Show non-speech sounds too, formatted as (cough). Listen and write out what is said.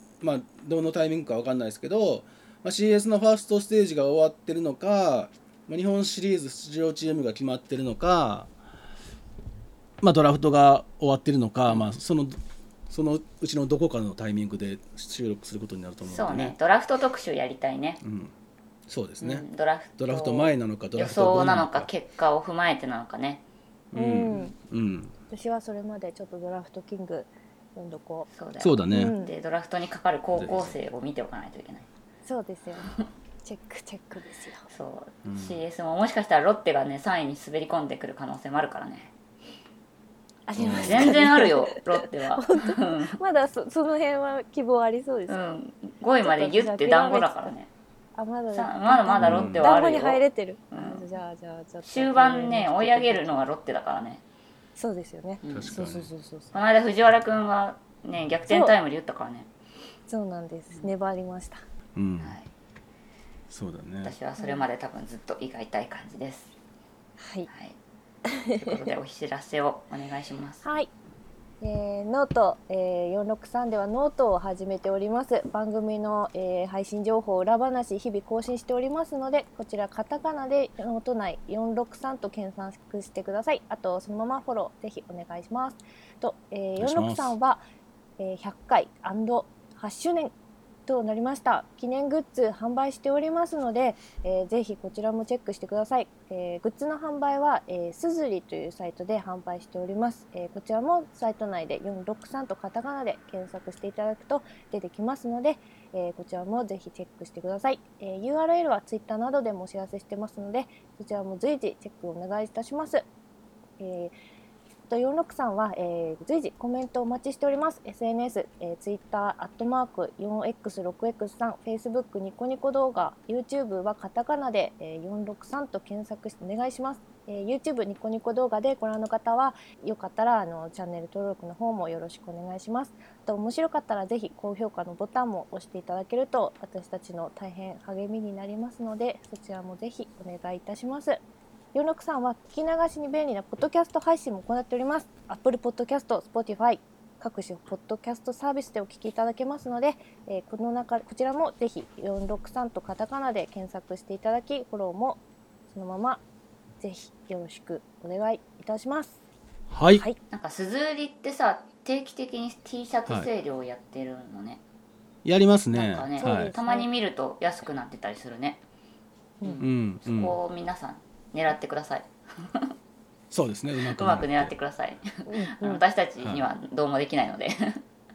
まあ、どのタイミングかわかんないですけど。まあ、CS のファーストステージが終わってるのか、まあ、日本シリーズ出場チームが決まってるのか、まあ、ドラフトが終わってるのか、まあ、そのそのうちのどこかのタイミングで収録することになると思うのそで、うねドラフト特集やりたいねうん、そうですね、うんドラフトドラフト前なのかド予ラフト後想なのか結果を踏まえてなのかねうん、うんうん、私はそれまでちょっとドラフトキング読んどこそうだよそうだね、うんでドラフトにかかる高校生を見ておかないといけないうそうですよ (laughs) チェックチェックですよそう、うん CS ももしかしたらロッテがね3位に滑り込んでくる可能性もあるからねありますかね全然あるよロッテ (laughs) は、まだそその辺は希望ありそうです、うん、5位までギュって団子だからねあまださまだまだロッテはあ団子るによ入れてる、うんじゃあじゃあちょっと終盤ね追い上げるのはロッテだからねそうですよねうん確かそにうそうそうそうそうこの間藤原くんがね逆転タイムリー打ったからね、そうなんです粘りましたうんはい、そうだね私はそれまで多分ずっと胃が痛い感じですはいはいということでお知らせをお願いしますはい、えーノート、えー463ではノートを始めております番組の、えー配信情報裏話日々更新しておりますのでこちらカタカナでノート内463と検索してくださいあとそのままフォローぜひお願いしますと、えーお願いします463は、えー100回 &8 周年となりました記念グッズ販売しておりますので、えーぜひこちらもチェックしてください、えーグッズの販売は、えー、すずりというサイトで販売しております、えーこちらもサイト内で463とカタカナで検索していただくと出てきますので、えーこちらもぜひチェックしてください、えー URL は Twitter などでもお知らせしてますのでそちらも随時チェックお願いいたします、えーえっと46さんは、えー随時コメントお待ちしております。SNS、えー、Twitter、アットマーク 4x6x3、Facebook、ニコニコ動画、YouTube はカタカナで、えー463と検索してお願いします。えー YouTube、ニコニコ動画でご覧の方は、よかったらあのチャンネル登録の方もよろしくお願いします。あと面白かったらぜひ高評価のボタンも押していただけると私たちの大変励みになりますので、そちらもぜひお願いいたします。46さんは聞き流しに便利なポッドキャスト配信も行っております。Apple Podcast、Spotify、各種ポッドキャストサービスでお聞きいただけますので、えーこの中こちらもぜひ463とカタカナで検索していただき、フォローもそのままぜひよろしくお願いいたします。はい、はい (laughs) なんかすずりってさ定期的に T シャツセールをやってるのね、やりますなねんかね、はいたまに見ると安くなってたりするね、うんうんうそん、こを皆さん狙ってください、そうですねうまうまく狙ってください、あの私たちにはどうもできないので